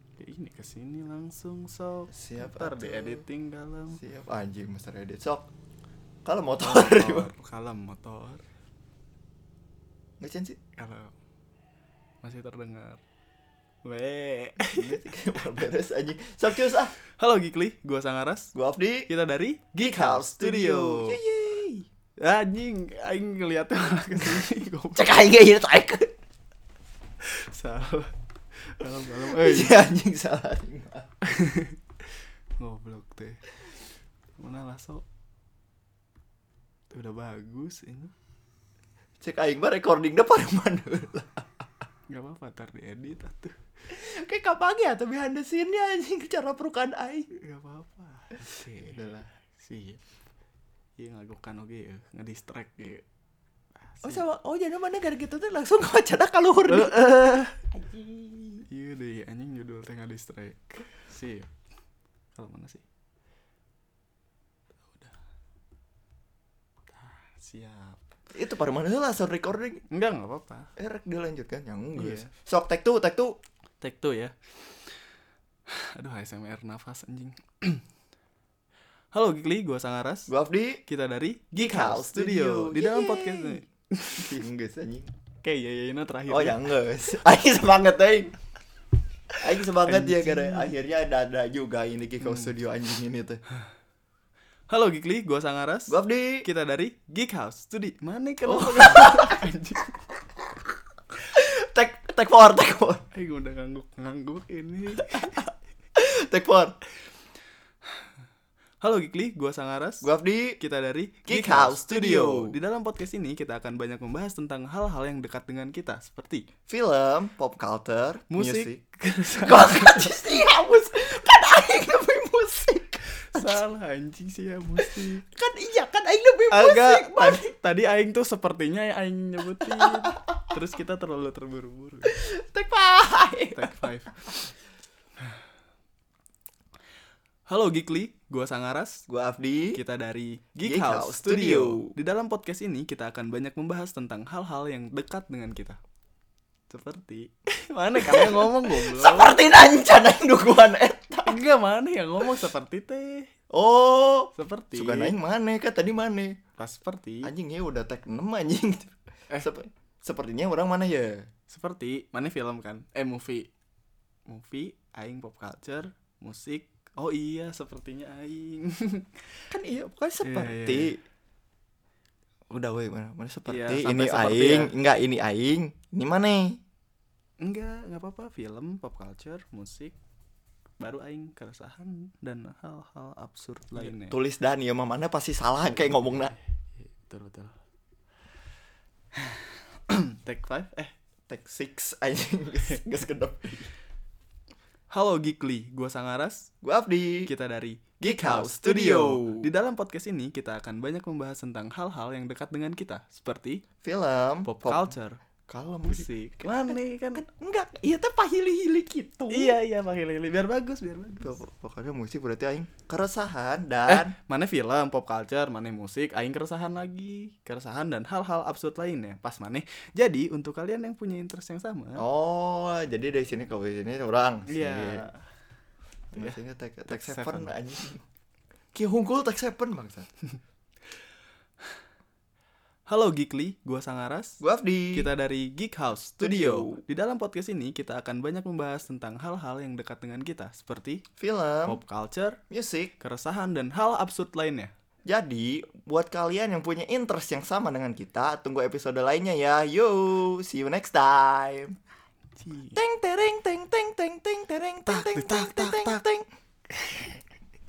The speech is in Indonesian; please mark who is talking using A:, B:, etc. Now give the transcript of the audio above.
A: Ya ini kesini langsung sok.
B: Siap,
A: Ntar di
B: atuh.
A: editing dalam.
B: siap anjing Mister Edit sok kalau motor
A: Motor, kalem motor.
B: ngecen sih
A: Kalau masih terdengar. We.
B: Berarti kayak mau beres anjing sok cus ah
A: Halo Gikli, gua Sangaras.
B: gua Afdi
A: Kita dari
B: Geek House Studio
A: Yeay. Anjing, aing ngeliatnya malah kesini. Goblok.
B: cek aing ya cek
A: Salah. Kalem, kalem. Eh,
B: Iya, anjing salah anjing.
A: Goblok teh. Mana lah sok. Udah bagus ini.
B: cek aing mah recording depan mana
A: Gak apa-apa, ntar diedit atuh.
B: kayak kapan ya tapi behind the scene nya anjing cara perukan aing
A: Gak apa-apa. Oke.
B: udahlah
A: sih iya ngagukan oke ya ngedistract ya
B: oh sama oh jadi mana gara gitu tuh langsung kacana kaluhur nih eh. Anjing.
A: iya deh anjing judul teh ngedistract sih kalau mana sih udah Tah, siap
B: itu paruh mana lah sound recording
A: enggak nggak apa-apa
B: eh rek dilanjutkan yang enggak
A: Iya.
B: sok take two take two
A: take two ya aduh ASMR nafas anjing halo Gikli gua Sangaras
B: gua Afdi
A: kita dari
B: Geek House Studio.
A: di dalam
B: Yeay.
A: podcast ini
B: Inggris anjing.
A: kayak ya ya ini terakhir
B: Oh ya Inggris. Aing semangat aing. Aing semangat ya gara akhirnya ada ada juga ini Kiko
A: Hmm.
B: Studio anjing ini tuh.
A: halo Gikli gua Sangaras
B: Gua Oh. Abdi.
A: kita dari Geek House Studi mana kan kenapa anjing
B: Tag tag four tag four
A: eh gue udah ngangguk ngangguk ini
B: tag four.
A: halo Geekly gue Sangaras
B: Gua Abdi.
A: kita dari
B: Geek House Studio.
A: di dalam podcast ini kita akan banyak membahas tentang hal-hal yang dekat dengan kita seperti
B: Iya Film, pop culture,
A: musik,
B: Kok anjing sih hapus? Kan aing lebih musik.
A: salah anjing sih ya musik
B: Kan iya kan aing lebih musik.
A: agak tadi, tadi aing tuh sepertinya yang aing nyebutin terus kita terlalu terburu-buru
B: Tag five.
A: Take five. Halo Geekly, gue Sangaras
B: Gua Abdi.
A: Kita dari Geek,
B: Geek
A: House
B: House
A: Studio.
B: Studio.
A: Di dalam podcast ini kita akan banyak membahas tentang hal-hal yang dekat dengan kita. Seperti mana kamu yang ngomong goblok?
B: Seperti nancan aing eh. dukungan eta.
A: Enggak mana yang ngomong seperti teh.
B: Oh.
A: Seperti.
B: Suka aing mana kan tadi mana?
A: Pas seperti.
B: anjing ya udah tag 6 anjing
A: Eh.
B: Sep- sepertinya orang mana ya
A: Seperti mana film kan? Eh movie. Movie, aing pop culture, musik. Oh iya, sepertinya aing.
B: kan iya pokoknya seperti
A: Iya,
B: udah weh mana mana seperti
A: Iya, sampai
B: ini
A: seperti
B: aing
A: ya.
B: enggak ini aing ini mana
A: Enggak, nggak apa-apa. Film, pop culture, musik, baru aing keresahan dan hal-hal absurd lainnya.
B: tulis dan ya mah mana pasti salah kayak ngomong nak
A: betul betul take five eh
B: tag 6 anjing geus kedep
A: halo Geekly gua Sangaras
B: gua Abdi
A: kita dari
B: Geek House Studio
A: di dalam podcast ini kita akan banyak membahas tentang hal-hal yang dekat dengan kita seperti
B: film
A: pop, culture
B: kalau musik
A: musik mana kan
B: kan enggak iya teh pahili-hili gitu
A: iya iya pakai lili biar bagus biar bagus
B: Pok- pokoknya musik berarti aing keresahan dan
A: mana film pop culture mana musik aing keresahan lagi keresahan dan hal-hal absurd lainnya pas mana jadi untuk kalian yang punya interest yang sama
B: oh jadi dari sini ke sini orang
A: iya
B: Maksudnya tag, Iya. tag,
A: Tag
B: seven,
A: seven.
B: anjing. Ki hunggul tag seven bangsa.
A: halo Geekly gua Sangaras
B: Gua Afdi.
A: Kita dari Geek House Studio. Di dalam podcast ini kita akan banyak membahas tentang hal-hal yang dekat dengan kita seperti
B: film,
A: pop culture,
B: musik.
A: keresahan dan hal absurd lainnya.
B: Jadi buat kalian yang punya interest yang sama dengan kita, tunggu episode lainnya ya. Yo, see you next time. Teng tereng teng teng teng teng tereng teng teng teng teng teng.